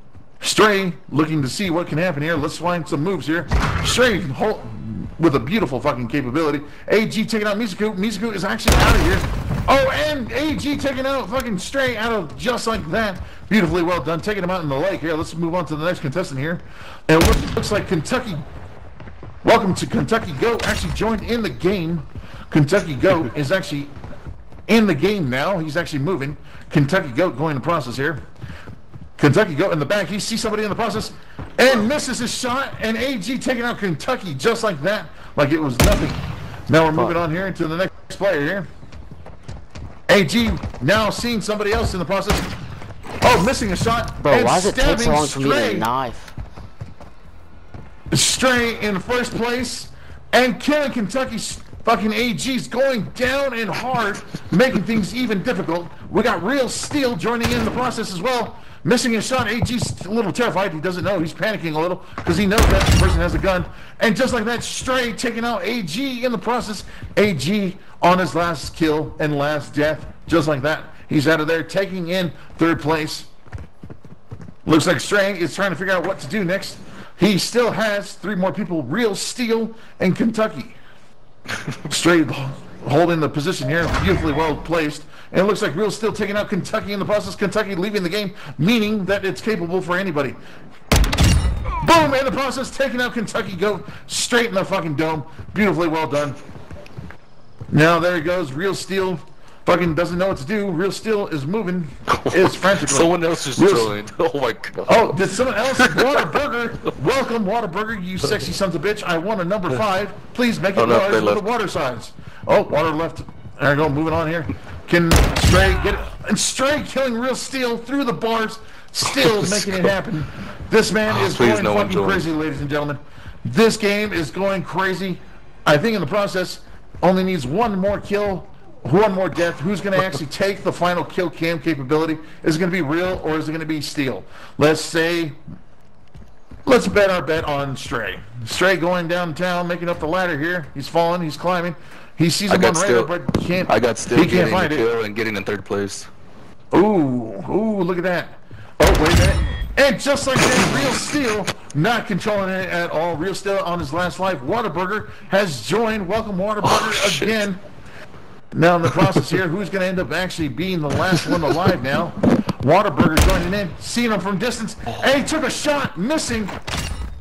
Stray looking to see what can happen here. Let's find some moves here. Stray hold, with a beautiful fucking capability. AG taking out Mizuku. Mizuku is actually out of here. Oh, and AG taking out fucking Stray out of just like that. Beautifully well done. Taking him out in the lake here. Let's move on to the next contestant here. And it looks like Kentucky. Welcome to Kentucky Goat. Actually joined in the game. Kentucky Goat is actually in the game now. He's actually moving. Kentucky Goat going the process here. Kentucky Goat in the back. He sees somebody in the process and misses his shot. And AG taking out Kentucky just like that, like it was nothing. Now we're moving on here into the next player here. AG now seeing somebody else in the process. Oh, missing a shot. Bro, why does it take so long for me to knife? Stray in first place and killing Kentucky's fucking AG's going down and hard, making things even difficult. We got Real Steel joining in the process as well. Missing a shot, AG's a little terrified. He doesn't know. He's panicking a little because he knows that person has a gun. And just like that, Stray taking out AG in the process. AG on his last kill and last death. Just like that. He's out of there, taking in third place. Looks like Stray is trying to figure out what to do next. He still has three more people, Real Steel and Kentucky. Stray holding the position here, beautifully well placed. And it looks like Real Steel taking out Kentucky in the process. Kentucky leaving the game, meaning that it's capable for anybody. Boom! In the process, taking out Kentucky Go straight in the fucking dome. Beautifully well done. Now there he goes. Real Steel fucking doesn't know what to do. Real Steel is moving. Is frantically. Someone else just Real. Oh my god. Oh, did someone else? Waterburger. Welcome, Waterburger, you sexy sons of bitch. I want a number five. Please make it Oh, no, large with the water signs. Oh, water left. There we go. Moving on here. Can Stray get it? And Stray killing Real Steel through the bars. Still making it happen. This man Oh, is going no fucking crazy, ladies and gentlemen. This game is going crazy. I think in the process, only needs one more kill, one more death. Who's going to actually take the final kill cam capability? Is it going to be real or is it going to be steel? Let's say, let's bet our bet on Stray. Stray going downtown, making up the ladder here. He's falling, he's climbing. He sees him on radar, but can't. I got still He can't find it. and getting in third place. Ooh, ooh, look at that. Oh, wait a minute. And just like that, Real Steel, not controlling it at all. Real Steel on his last life. Waterburger has joined. Welcome, Waterburger, Oh, again. Now in the process here, who's going to end up actually being the last one alive now? Waterburger joining in, seeing him from distance, and he took a shot, missing,